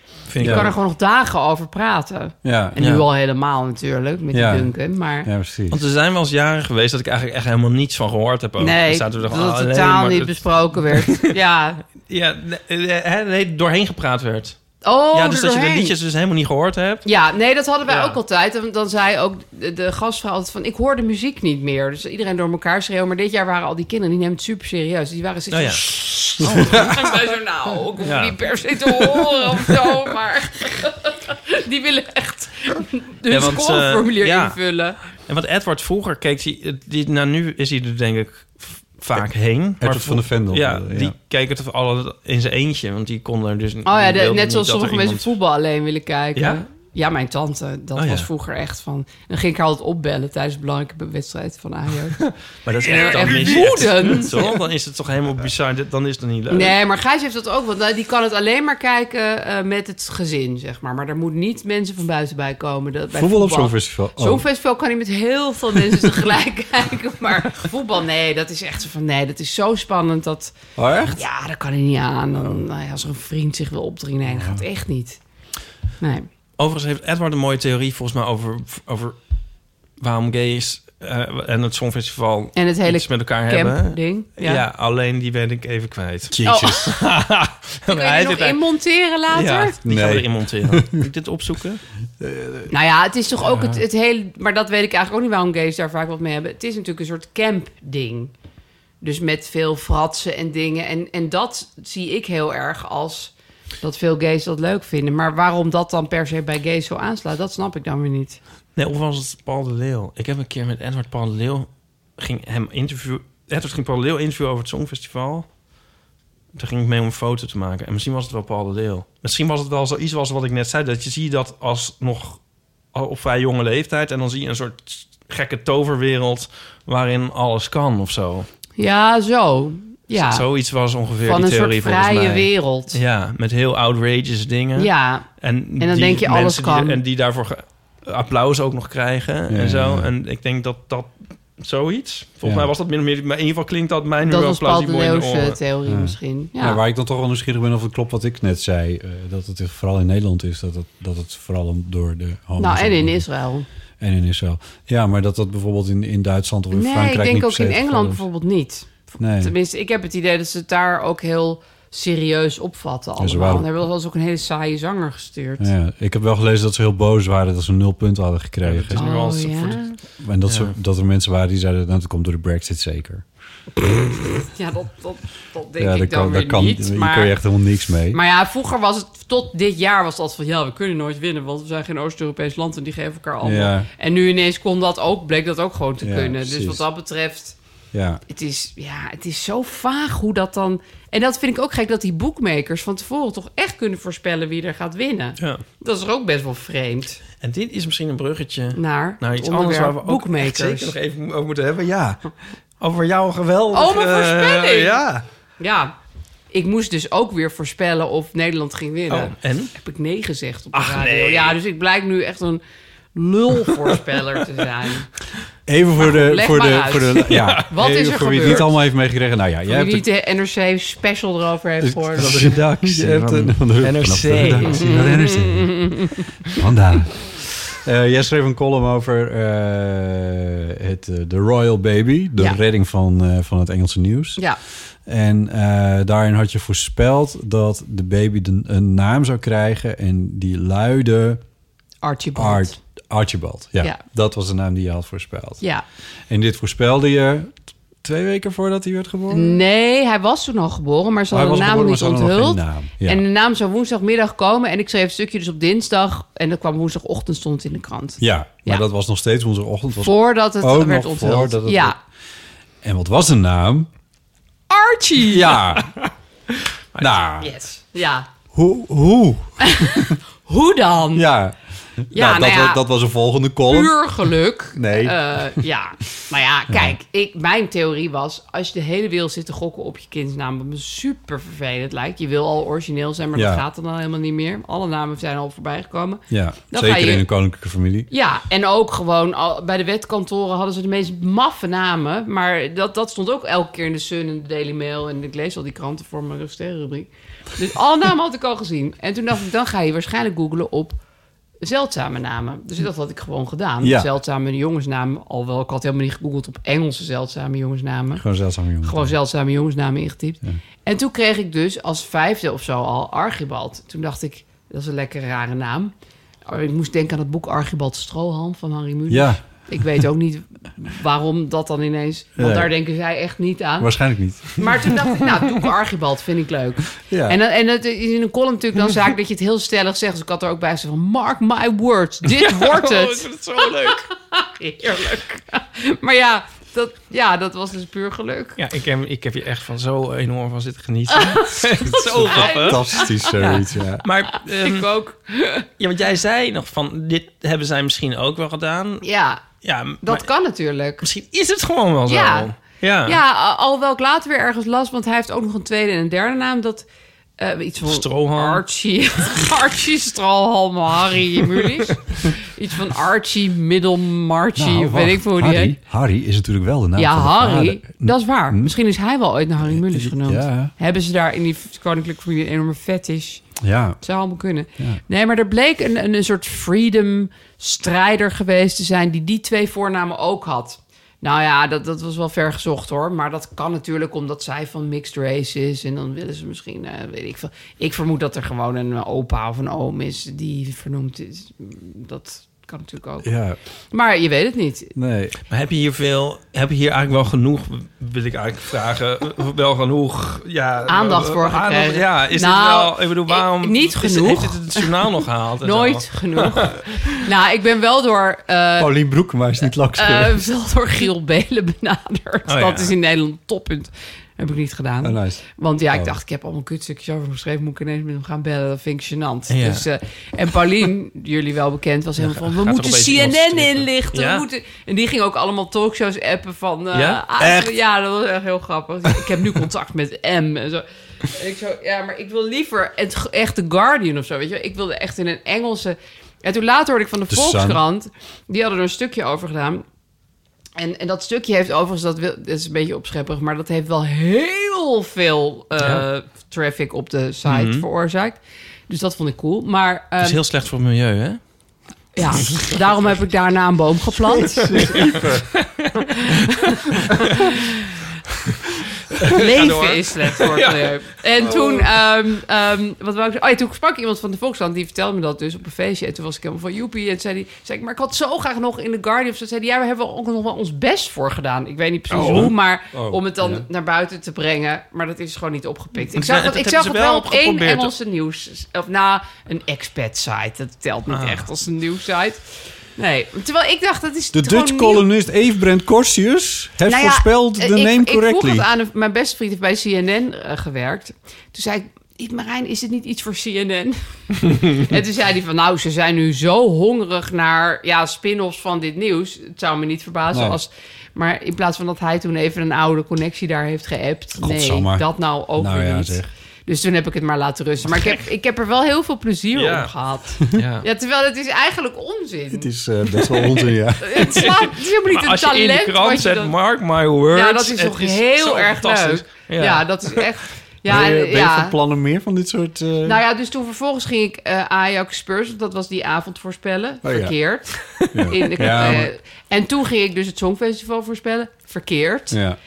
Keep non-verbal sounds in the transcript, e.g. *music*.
vind Je Ja. kan er gewoon nog dagen over praten. Ja, En Ja. nu al helemaal natuurlijk, met Ja. die Duncan. Maar... ja, precies. Want er zijn wel eens jaren geweest dat ik eigenlijk echt helemaal niets van gehoord heb. Ook. Dan Nee, dat zaten we het er gewoon alleen totaal maar- niet besproken werd. *laughs* ja. Ja, nee, eh, hè, nee, doorheen gepraat werd. Oh, ja, dus er dat je de doorheen. liedjes dus helemaal niet gehoord hebt. Ja, nee, dat hadden wij Ja. ook altijd. Dan, dan zei ook de, de gastvrouw altijd van... ik hoor de muziek niet meer. Dus iedereen door elkaar schreeuwen. Maar dit jaar waren al die kinderen, die nemen het super serieus. Die waren Nou ja. steeds zo... "Shh." En wij zo, nou, Oh, ik hoef Ja. niet per se te horen of zo. Maar *laughs* die willen echt hun Ja, want, scoreformulier eh, ja. invullen. En wat Edward vroeger keek, die, die, nou nu is hij er denk ik v- vaak heen. Maar Edward van de Vendel. Ja, eh, die keek het alle in zijn eentje, want die kon er dus niet. Oh ja, de- wilde net niet zoals dat er sommige mensen iemand- voetbal alleen willen kijken. Ja? Ja? mijn tante. Dat Oh ja. was vroeger echt van... Dan ging ik haar altijd opbellen tijdens een belangrijke wedstrijd van Ajax. Maar dat is Ja, echt, dan echt is het echt- woedend. *laughs* Toch? Dan is het toch helemaal bizar. Dit- Dan is het niet leuk. Nee, maar Gijs heeft dat ook. Want nou, die kan het alleen maar kijken eh, met het gezin, zeg maar. Maar er moet niet mensen van buiten bij komen. Dat, bij Voetbal op zo'n voetbal. festival. Oh. Zo'n festival kan hij met heel veel mensen *laughs* tegelijk kijken. Maar voetbal, nee, dat is echt zo van... Nee, dat is zo spannend. Dat, Oh, echt? ja, dat kan hij niet aan. Dan, nou ja, als er een vriend zich wil opdringen, nee, dat gaat echt niet. Nee. Overigens heeft Edward een mooie theorie volgens mij over, over waarom gays eh, en het Songfestival En het hele iets met elkaar camp hebben. ding, ja. Ja. alleen die ben ik even kwijt. Jezus. *laughs* Die Kun je die nog inmonteren later? Ja, die gaan we Nee. erin monteren. Moet ik dit opzoeken? Nou ja, het is toch ook Ja. het, het hele... Maar dat weet ik eigenlijk ook niet waarom gays daar vaak wat mee hebben. Het is natuurlijk een soort campding. Dus met veel fratsen en dingen. En, en dat zie ik heel erg als dat veel gays dat leuk vinden. Maar waarom dat dan per se bij gays zo aanslaat, dat snap ik dan weer niet. Nee, of was het Paul de Leeuw? Ik heb een keer met Edward Paul de Leeuw... Ging hem interview, Edward ging Paul de Leeuw interviewen over het Songfestival. Toen ging ik mee om een foto te maken. En misschien was het wel Paul de Leeuw. Misschien was het wel zoiets was wat ik net zei. Dat je ziet dat als nog al op vrij jonge leeftijd. En dan zie je een soort gekke toverwereld waarin alles kan of zo. Ja, zo. Ja. Zoiets was ongeveer Van die een soort theorie volgens vrije mij. wereld. Ja, met heel outrageous dingen. Ja. En, En dan die denk je, alles mensen kan. Die, en die daarvoor ge- applaus ook nog krijgen en zo. ja. En ik denk dat dat zoiets... Volgens Ja. mij was dat min of meer... Maar in ieder geval klinkt dat mij nu Dat wel was Paul de plausibel in de Leeuw's eh, oren. theorie misschien. Ja. Ja, waar ik dan toch wel nieuwsgierig ben of het klopt wat ik net zei. eh, dat het vooral in Nederland is. Dat het, dat het vooral om- door de homo's... nou, en in Israël. En in Israël. Ja, maar dat dat bijvoorbeeld in, in Duitsland of in Nee, Frankrijk ik niet denk per ook se in het geval Engeland is. bijvoorbeeld niet. Nee. Tenminste, ik heb het idee dat ze het daar ook heel serieus opvatten allemaal. ze Ze waren- hebben wel eens ook een hele saaie zanger gestuurd. Ja, ik heb wel gelezen dat ze heel boos waren dat ze nul punten hadden gekregen. Het is nu Oh, al... ja. voor de- En dat, ze, dat er mensen waren die zeiden, nou, dat komt door de brexit zeker. *laughs* Ja, dat, dat, dat denk ja, ik dat dan kan, weer dat kan, niet. Hier maar, kun je echt helemaal niks mee. maar ja, vroeger was het, tot dit jaar was dat van... ja, we kunnen nooit winnen, want we zijn geen Oost-Europees land... en die geven elkaar allemaal. Ja. En nu ineens kon dat ook, bleek dat ook gewoon te Ja, kunnen. Dus precies. wat dat betreft... ja. Het is, ja, het is zo vaag hoe dat dan... En dat vind ik ook gek, dat die boekmakers van tevoren... toch echt kunnen voorspellen wie er gaat winnen. Ja. Dat is er ook best wel vreemd. En dit is misschien een bruggetje... Naar, Nou, het iets anders waar we onderwerp ook echt boekmakers. zeker nog even over moeten hebben. Ja, over jouw geweldige... Oh, mijn voorspelling! eh, ja. Ja, ik moest dus ook weer voorspellen of Nederland ging winnen. Oh, en? Heb ik nee gezegd op de radio. Ja, dus ik blijk nu echt een lulvoorspeller te *laughs* zijn. Even voor Maar goed, de... Nou, leg Voor maar de, uit. voor de ja. *laughs* Wat Even is er voor wie het gebeurd? niet allemaal heeft meegekregen. Nou ja, jij Wie hebt Dus- niet de NRC special erover heeft *laughs* gehoord. Dat is redactie. Je hebt een van de NRC. van de redactie van de NRC. Vandaar. Eh, jij schreef een column over eh, het, eh, The Royal Baby, de Ja. redding van, eh, van het Engelse nieuws. Ja, En eh, daarin had je voorspeld dat de baby de- een naam zou krijgen en die luidde Archibald. Art, Archibald. Ja, Ja. dat was de naam die je had voorspeld. Ja. En dit voorspelde je t- twee weken voordat hij werd geboren? Mm. Nee, hij was toen al geboren, maar ze Hij hadden de was naam geboren, niet maar ze hadden nog onthuld. geen naam. Ja. En de naam zou woensdagmiddag komen. En ik schreef een stukje dus op dinsdag. En dat kwam woensdagochtend stond het in de krant. Ja, maar Ja. dat was nog steeds woensdagochtend. was Voordat het ook werd nog onthuld. voordat het- Ja, En wat was de naam? Archie! Ja. *laughs* nou, Yes. Ja. hoe? hoe? Hoe dan? Ja. Ja, nou Nou, dat, ja. Was, dat was een volgende column. puur geluk. Nee. Eh, ja. Maar *laughs* ja, kijk, ik, mijn theorie was... als je de hele wereld zit te gokken op je kindsnaam... wat me super vervelend lijkt. Je wil al origineel zijn, maar Ja. dat gaat dan al helemaal niet meer. Alle namen zijn al voorbij gekomen. Ja, Dan ga zeker je- in een koninklijke familie. Ja, en ook gewoon al, bij de wetkantoren hadden ze de meest maffe namen. Maar dat, dat stond ook elke keer in de Sun en de Daily Mail. En ik lees al die kranten voor mijn sterrenrubriek. Dus alle namen had ik al gezien. En toen dacht ik, dan ga je waarschijnlijk googlen op zeldzame namen. Dus dat had ik gewoon gedaan. Ja. Zeldzame jongensnamen. Alhoewel, ik had helemaal niet gegoogeld op Engelse zeldzame jongensnamen. Gewoon zeldzaam jongen. Gewoon zeldzame jongensnamen ingetypt. En toen kreeg ik dus als vijfde of zo al Archibald. Toen dacht ik, dat is een lekker rare naam. Oh, Ik moest denken aan het boek Archibald Strohalm van Harry Mulisch. Ja, Ik weet ook niet waarom dat dan ineens... Want Nee. daar denken zij echt niet aan. waarschijnlijk niet. Maar toen dacht ik, nou, doe ik Archibald, vind ik leuk. Ja. En, dan- en het is in een column natuurlijk dan zaak dat je het heel stellig zegt. Dus ik had er ook bij gezegd van, mark my words, dit wordt Oh, het. ik vind het zo leuk. Heerlijk. *laughs* Maar ja dat, ja, dat was dus puur geluk. Ja, ik heb, ik heb je echt van zo enorm van zitten genieten. Ah. *laughs* zo grappig. Fantastisch *laughs* zoiets, ja. Maar ehm, Ik ook. ja, want jij zei nog van, dit hebben zij misschien ook wel gedaan. Ja, Ja, dat maar kan natuurlijk. misschien is het gewoon wel zo. Ja. ja. Ja, al- alhoewel ik later weer ergens las, want hij heeft ook nog een tweede en een derde naam. Dat eh, iets van Strohalm. Archie, *laughs* Archie Strohalm, Harry *laughs* Mulisch. iets van Archie Middelmarchie, Nou, of wacht, weet ik veel hoe die Harry, Nou, heet. Harry is natuurlijk wel de naam Ja, van de Harry. vader. Dat is waar. Misschien is hij wel ooit naar Harry Mulisch Hm? Ja. genoemd. Hebben ze daar in die koninklijke familie een enorme fetish? Ja, Het zou allemaal kunnen. Nee, maar er bleek een, een, een soort freedom-strijder geweest te zijn... die die twee voornamen ook had. Nou ja, dat, dat was wel ver gezocht hoor. Maar dat kan natuurlijk omdat zij van mixed race is. En dan willen ze misschien, eh, weet ik veel. Ik vermoed dat er gewoon een opa of een oom is die vernoemd is. Dat kan natuurlijk ook. Ja, Maar je weet het niet. nee. Maar heb je hier veel, heb je hier eigenlijk wel genoeg, wil ik eigenlijk vragen, wel genoeg ja, Aandacht eh, voor gekregen. ja, is Nou, dit wel, ik bedoel, waarom ik- niet is- genoeg. heeft dit het journaal nog gehaald? *laughs* en Nooit ehm, zo? genoeg. *laughs* nou, ik ben wel door, eh Paulien Broekema is niet laks eh, geweest. wel door Giel Belen benaderd. Oh, dat ja. is in Nederland een toppunt. Heb ik niet gedaan. Oh, nice. Want ja, ik Oh. dacht, ik heb allemaal kutstukjes over hem geschreven. Moet ik ineens met hem gaan bellen? Dat vind ik gênant. Ja. Dus, eh, en Paulien, *laughs* jullie wel bekend, was helemaal van... We gaat moeten er opeens iemand CNN strippen. inlichten. Ja? We moeten... En die ging ook allemaal talkshows appen van... eh, Ja? ah, Echt? ja, dat was echt heel grappig. ik heb nu contact met M en zo. En ik zo, ja, maar ik wil liever het, ge- echt The Guardian of zo, weet je wel. Ik wilde echt in een Engelse... En toen later hoorde ik van de The Sun. Volkskrant... Die hadden er een stukje over gedaan... En, en dat stukje heeft overigens, dat, wil, dat is een beetje opschepperig, maar dat heeft wel heel veel eh, Ja. traffic op de site Mhm. veroorzaakt. Dus dat vond ik cool. Maar Dat is ehm, heel slecht voor het milieu, hè? ja, daarom heb ik daarna een boom *laughs* geplant. Leven is slecht voor het milieu. En Oh. toen, ehm, ehm, wat wou ik zeggen? Oh ja, toen sprak ik iemand van de Volkskrant, die vertelde me dat dus op een feestje. En toen was ik helemaal van joepie. En zei hij, zei ik, maar ik had zo graag nog in The Guardian. Of zo zei hij, ja, we hebben ook nog wel ons best voor gedaan. Ik weet niet precies hoe, maar Oh, om het dan ja. naar buiten te brengen. Maar dat is gewoon niet opgepikt. Ik Het zag zijn- het, het ik hebben zag ze het wel wel op één geprobeerd. Engelse nieuws. Of na een expat site. Dat telt niet Ah. echt als een nieuwssite. Nee, terwijl ik dacht, dat is De gewoon Dutch nieuw. columnist Eve Brent Corsius heeft Nou ja, voorspeld eh, de ik- name Ik vroeg correctly. het aan een- mijn beste vriend, heeft bij CNN eh, gewerkt. Toen zei ik, Marijn, is dit niet iets voor *laughs* CNN? en toen zei hij van, nou, ze zijn nu zo hongerig naar ja, spin-offs van dit nieuws. Het zou me niet verbazen Nee. als... Maar in plaats van dat hij toen even een oude connectie daar heeft geappt. Nee, Godsamme. dat nou ook Nou weer ja, niet. zeg. Dus toen heb ik het maar laten rusten. Maar ik heb, ik heb er wel heel veel plezier Ja. op gehad. Ja. Ja, terwijl het is eigenlijk onzin. *laughs* Het is eh, best wel onzin, ja. Het, slaat, het is helemaal niet Maar een als je talent. in de wat krant je zet, dan- mark my words. ja, dat is het toch heel zo erg fantastisch. leuk. Ja. dat is echt... *laughs* Ja, *laughs* ben je, en- ben je van ja. plannen meer van dit soort... eh, Nou ja, dus toen vervolgens ging ik eh, Ajax Spurs, want dat was die avond voorspellen, Oh ja. verkeerd. *laughs* ja. In de, Ja, eh, maar- en toen ging ik dus het Songfestival voorspellen, verkeerd. ja.